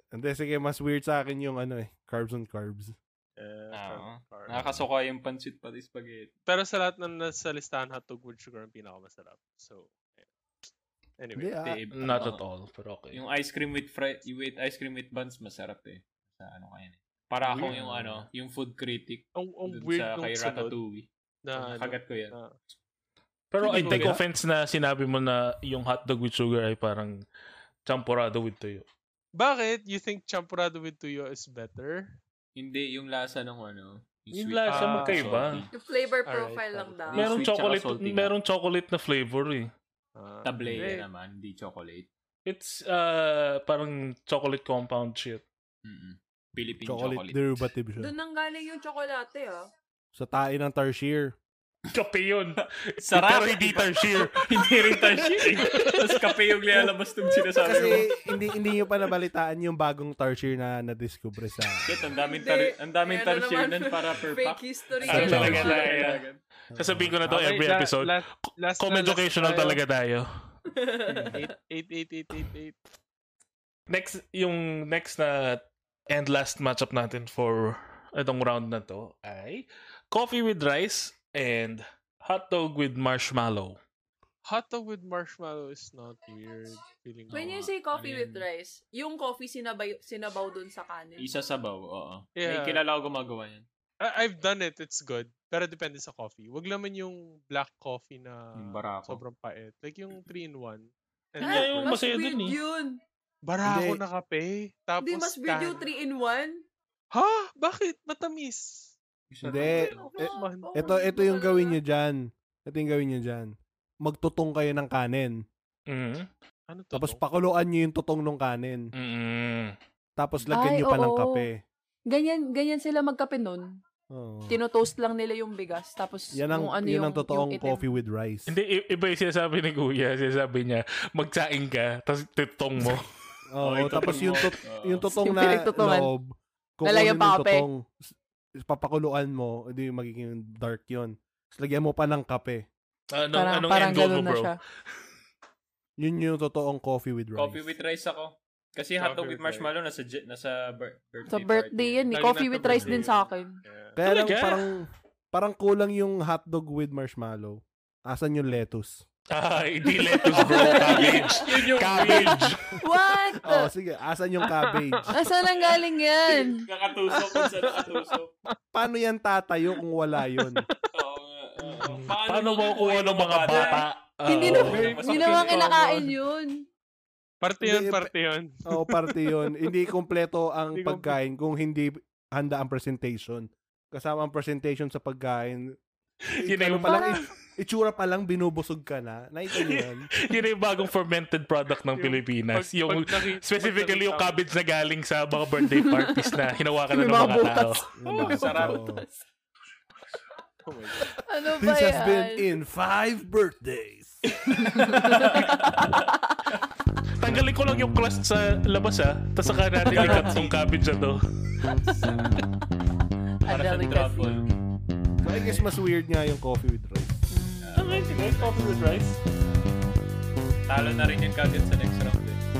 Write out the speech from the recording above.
Hindi, sige, mas weird sa akin yung ano eh, carbs on carbs. Eh, Ah, parang- Nakakasuka yung pancit pati spaghetti. Pero sa lahat ng nasa listahan, hotdog with sugar ang pinakamasarap. So, ayun. anyway. Hindi, ah, Di, iba- Not ah. at all, pero okay. Yung ice cream with fry, with ice cream with buns masarap eh. Sa ano kaya eh. Para akong Weird. yung ano, yung food critic Ang, ang dun weird sa nung kay sunod Ratatouille. na, ano, Kagat ko yan. na Pero I Hindi take ba? offense na sinabi mo na yung hotdog with sugar ay parang champorado with tuyo. Bakit you think champurado with tuyo is better? Hindi, yung lasa ng ano. Yung sweet- lasa ah, magkaiba. salty. Yung flavor Alright, profile lang daw. alright. Merong sweet tsaka chocolate, salty nga. merong chocolate na flavor eh. Ah, Tablea hindi. naman, hindi chocolate. It's uh, parang chocolate compound shit. Mm-mm. Philippine chocolate, chocolate. derivative siya. Doon nang galing yung tsokolate, ah. Sa tae ng tarsier. Kape yun. Pero Sarap. hindi tarsier. hindi rin tarsier. Tapos kape yung lalabas nung sinasabi mo. Kasi hindi hindi niyo pa nabalitaan yung bagong tarsier na nadiscover sa Shit, ang daming, tar- ang daming Ayan na tarsier naman. nun para per pack. Fake history. Ah, Kaya talaga naman. tayo. Sasabihin ko na to eh. Okay, every la- episode. Last, last Kung na, last educational tayo. talaga tayo. 88888. Next, yung next na and last matchup natin for itong round na to ay coffee with rice and hotdog with marshmallow. Hotdog with marshmallow is not weird. Feeling ko. When you Oo, say coffee ano with yun? rice, yung coffee sinabay, sinabaw doon sa kanin. Isa sabaw, oo. Yeah. May kilala ko gumagawa yan. I- I've done it. It's good. Pero depende sa coffee. Wag laman yung black coffee na Yung barako. sobrang pait. Like yung 3-in-1. And Ah, Hindi, yung like, mas masaya weird dun eh. yun. barako Hindi. na kape. Tapos Hindi, mas weird yung tan. 3 in 1. Ha? Bakit? Matamis. Hindi. oh Eh, Ito ito yung gawin niyo diyan. Ito yung gawin niyo diyan. Magtutong kayo ng kanin. Mm. Ano to? Tapos no? pakuluan niyo yung tutong ng kanin. Mm. Tapos lagyan Ay, niyo pa ng oo. kape. Ganyan, ganyan sila magkape nun. Oo. Tinotoast lang nila yung bigas. Tapos Yan ang, kung ano yan yung, ang totoong yung itim. coffee with rice. Hindi, i- iba yung sinasabi ni Kuya. Sinasabi niya, magsaing ka, tapos titong mo. Oo, Okay, tapos tutong yung, mo. tot, Oo. yung totong Yung na pinagtutungan. loob, Lalagyan kukunin pa yung kape. totong, s- papakuluan mo, hindi magiging dark yon Tapos lagyan mo pa ng kape. Anong, Parang, anong parang end goal mo, ganun na bro? siya. Yun yung totoong coffee with rice. Coffee with rice ako. Kasi Coffee hotdog with with marshmallow nasa je- nasa bir- birthday. Sa birthday party. yun eh. Lagi Coffee nasa with rice birthday din yun. sa akin. Yeah. Kaya lang Talaga? parang, parang kulang yung hotdog with marshmallow. Asan yung lettuce? Ah, hindi lettuce, bro. Cabbage. eh. Yun yung Cabbage. What? Oh, sige. Asan yung cabbage? Asan Ah, ang galing yan? nakatusok kung sa nakatusok. Paano yan tatayo kung wala yun? Oo nga, oo. Paano mo mo kuha ng mga bata? Ah, Hindi Oh. na, oo. Very- hindi naman kinakain yun. Parte Hindi, yun, eh, parte yun. Oo, parte yun. Hindi kumpleto ang Hindi pagkain kung hindi handa ang presentation. Kasama ang presentation sa pagkain. Yun na Ano yung- pa lang, itsura pa lang, binubusog ka na. Nakita niyo yun? Yun yung bagong fermented product ng Yung Pilipinas. pag- yung pag naki- specifically yung pag nakita- cabbage na galing sa mga birthday parties na hinawakan na May ng mga mga tao. butas. Yun ba? sarap. Diba? Oo. Oh my God. Ano ba This yan? has been in five birthdays. Tanggalin ko lang yung crust sa labas ah. Tapos saka natin ikat yung cabbage na to. Para sa delicacy. truffle. So I guess mas weird nga yung coffee with rice. Tanggalin, coffee with rice. Talo na rin yung kagad sa next